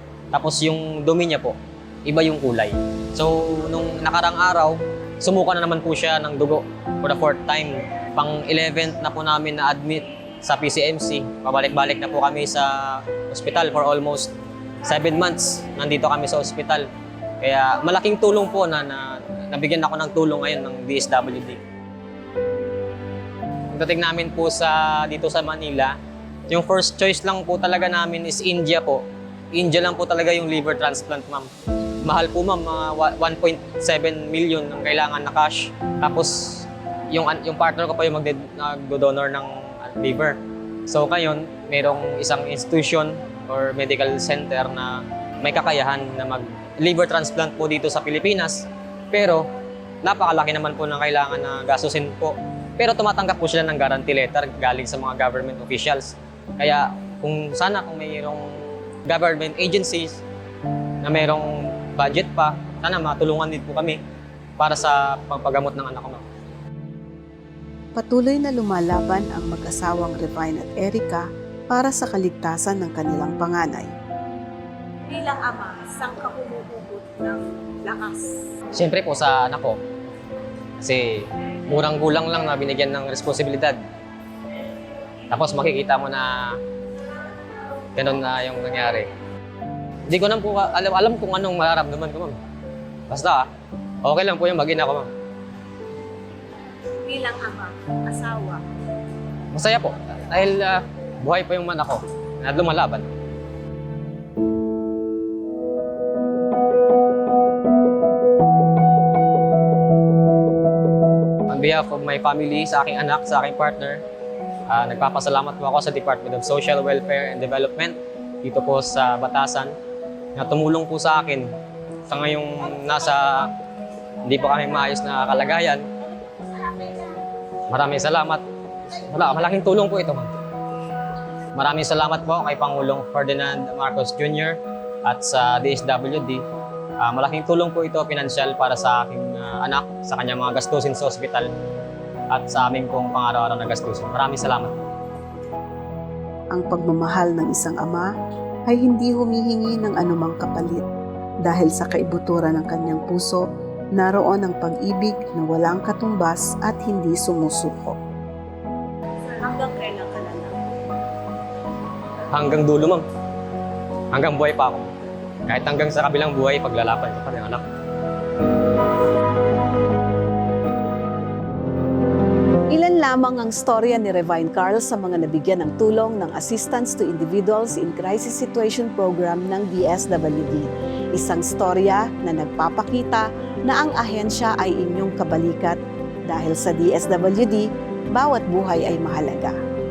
Tapos yung dumi niya po, iba yung kulay. So, nung nakarang araw, sumuka na naman po siya ng dugo for the fourth time. Pang 11th na po namin na admit sa PCMC. Pabalik-balik na po kami sa hospital for almost 7 months. Nandito kami sa hospital. Kaya malaking tulong po na, na nabigyan ako ng tulong ngayon ng DSWD. Pagdating namin po sa dito sa Manila, yung first choice lang po talaga namin is India po. India lang po talaga yung liver transplant, ma'am. Mahal po, ma'am, mga wa- 1.7 million ang kailangan na cash. Tapos yung yung partner ko pa yung nagdo-donor ng uh, liver. So ngayon, merong isang institution or medical center na may kakayahan na mag liver transplant po dito sa Pilipinas. Pero napakalaki naman po ng kailangan na gastusin po. Pero tumatanggap po sila ng guarantee letter galing sa mga government officials. Kaya kung sana kung mayroong government agencies na mayroong budget pa, sana matulungan din po kami para sa pagpagamot ng anak ko. Patuloy na lumalaban ang mag-asawang Revine at Erica para sa kaligtasan ng kanilang panganay. bilang ama, saan ka humuhugot ng lakas? Siyempre po sa anak ko. Kasi murang gulang lang na binigyan ng responsibilidad. Tapos makikita mo na ganun na yung nangyari. Hindi ko na po alam, alam kung anong mararamdaman ko, ma'am. Basta, okay lang po yung magina ko, ma'am. Bilang ama, asawa, Masaya po. Dahil ah, buhay pa yung man ako na lumalaban. On behalf of my family, sa aking anak, sa aking partner, ah, nagpapasalamat po ako sa Department of Social Welfare and Development dito po sa Batasan na tumulong po sa akin sa ngayong nasa hindi po kami maayos na kalagayan. Maraming salamat wala, malaking tulong po ito, ma'am. Maraming salamat po kay Pangulong Ferdinand Marcos Jr. at sa DSWD. Ah, malaking tulong po ito pinansyal para sa aking ah, anak, sa kanyang mga gastusin sa ospital at sa aming pong pang-araw-araw na gastusin. Maraming salamat. Ang pagmamahal ng isang ama ay hindi humihingi ng anumang kapalit. Dahil sa kaibuturan ng kanyang puso, naroon ang pag-ibig na walang katumbas at hindi sumusuko. hanggang kailan ka na lang? Hanggang dulo, ma'am. Hanggang buhay pa ako. Kahit hanggang sa kabilang buhay, paglalaban ko pa rin, anak. Ilan lamang ang storya ni Revine Carl sa mga nabigyan ng tulong ng Assistance to Individuals in Crisis Situation Program ng DSWD. Isang storya na nagpapakita na ang ahensya ay inyong kabalikat dahil sa DSWD, bawat buhay ay mahalaga.